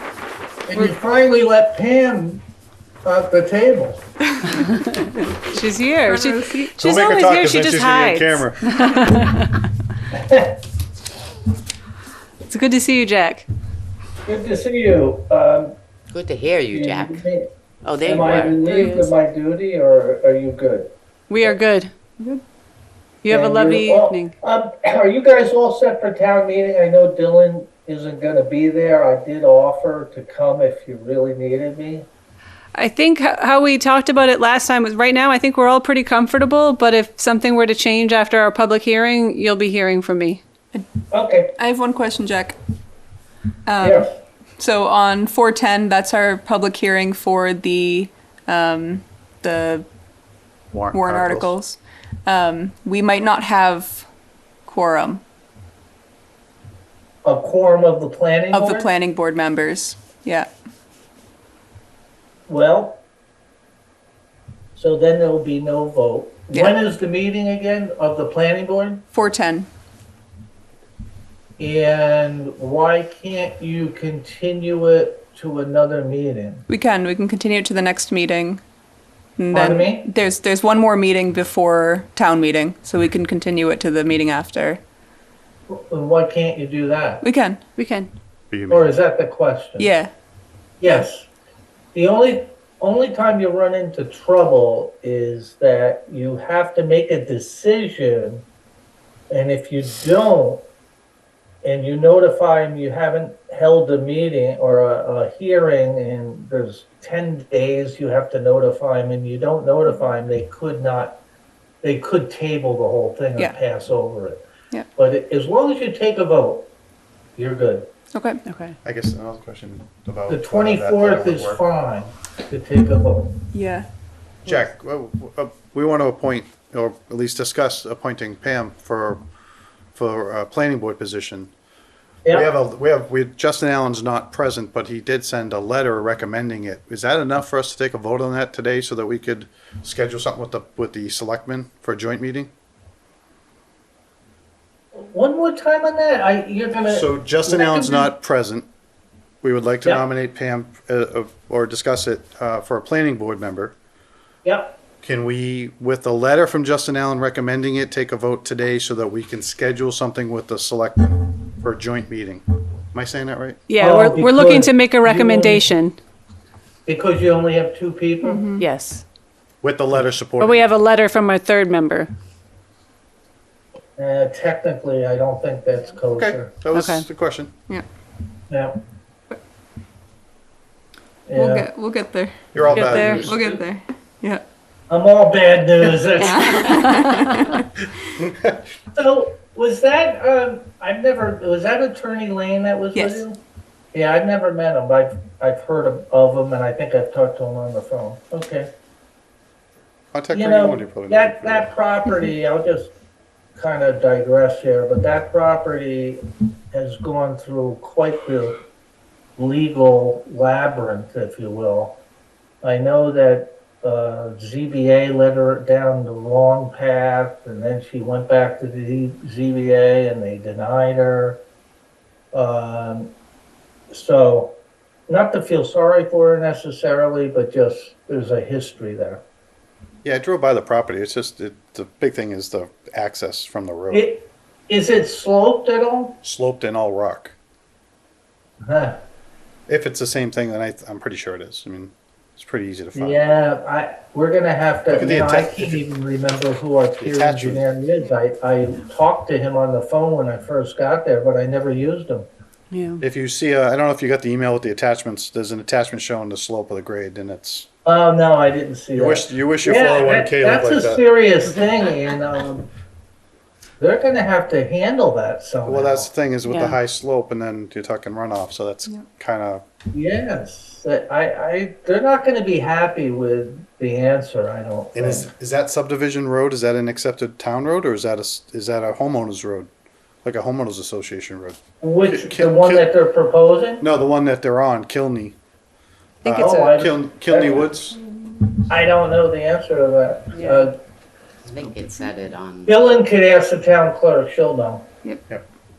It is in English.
And you finally let Pam at the table. She's here. She, Don't she's make her always talk here. 'cause She then just she's gonna hides. be on camera. It's good to see you, Jack. Good to see you. Um, Good to hear you, Jack. Oh, Mm-hmm. there Am you I are. relieved of my duty or are you good? We are good. You have a And lovely you're all- evening. Um, are you guys all set for town meeting? I know Dylan isn't gonna be there. I did offer to come if you really needed me. I think h- how we talked about it last time was right now, I think we're all pretty comfortable, but if something were to change after our public hearing, you'll be hearing from me. Okay, I have one question, Jack. Um, yeah. So on 410, that's our public hearing for the um, the warrant articles. Um, we might not have quorum A quorum of the planning of the board? planning board members. Yeah. Well, so then there'll be no vote. Yeah. When is the meeting again of the planning board? 410. And why can't you continue it to another meeting? We can. We can continue it to the next meeting. And Pardon me? then there's there's one more meeting before town meeting, so we can continue it to the meeting after. And Why can't you do that? We can. We can. Or is that the question? Yeah. Yes. The only, only time you run into trouble is that you have to make a decision. And if you don't, and you notify them you haven't held a meeting or a, a hearing and there's ten days you have to notify them and you don't notify them, they could not, they could table the whole thing Yeah. and pass over it. Yeah. But as long as you take a vote, you're good. Okay. Okay. I guess another question about. The uh, that- that twenty-fourth would is work. fine to take a vote. Yeah. Jack, well, uh, we want to appoint, or at least discuss appointing Pam for, for a planning board position. We have Yeah, a, we have, we, Justin Allen's not present, but he did send a letter recommending it. Is that enough for us to take a vote on that today so that we could schedule something with the, with the selectmen for a joint meeting? one more time on that, I, you're gonna. So Justin Allen's not present. We would like to Yeah. nominate Pam, uh, uh, or discuss it, uh, for a planning board member. Yep, Can we, with the letter from Justin Allen recommending it, take a vote today so that we can schedule something with the selectmen for a joint meeting? Am I saying that right? Yeah, Oh, we're, we're looking because to make a you- recommendation. because you only have two Mm-hmm. people? Yes. With the letter supporting. But we have a letter from our third member. Uh, technically, I don't think that's Okay, kosher. that was Okay. the question. Yeah. We'll Yeah, get we'll get there. You're all Get there. bad news. We'll get there. Yeah. I'm all bad news. That's- So, was that, um, I've never, was that Attorney Lane that was with Yes. you? Yeah, I've never met him, but I've, I've heard of- of him, and I think I've talked to him on the phone. Okay. Contact You Randy know, Moore, you probably know. that, that property, I'll just kind of digress here, but that property has gone through quite the legal labyrinth, if you will. I know that, uh, ZBA led her down the wrong path, and then she went back to the ZBA and they denied her. Um, so, not to feel sorry for her necessarily, but just, there's a history there. Yeah, I drove by the property. It's just, it, the big thing is the access from the road, It, is it sloped at all? sloped and all rock. Huh. If it's the same thing, then I, I'm pretty sure it is. I mean, it's pretty easy to find. Yeah, I, we're gonna have to, Look at the you know, I atta- can't even remember who our peer attachment. engineer is. I, I talked to him on the phone when I first got there, but I never used him. Yeah. If you see, uh, I don't know if you got the email with the attachments, there's an attachment showing the slope of the grade and it's, Oh, no, I didn't see you wish, that. you wish your Yeah, that- 401K looked that's like a that. serious thing and, um, they're gonna have to handle that somehow. Well, that's the thing is with Yeah. the high slope and then you're talking runoff, so that's kind of, Yes, that- I, I, they're not gonna be happy with the answer, I don't and is, think. is that subdivision road, is that an accepted town road or is that a, s- is that a homeowners road? Like a homeowners association road? Which, the Can- one can- that they're proposing? No, the one that they're on, Kilney. I think Uh, it's oh, a I- Kiln, Kilney Woods? I don't know the answer to that. Uh, I think it said it on. Dylan could ask the town clerk, she'll know. Yep. Yep.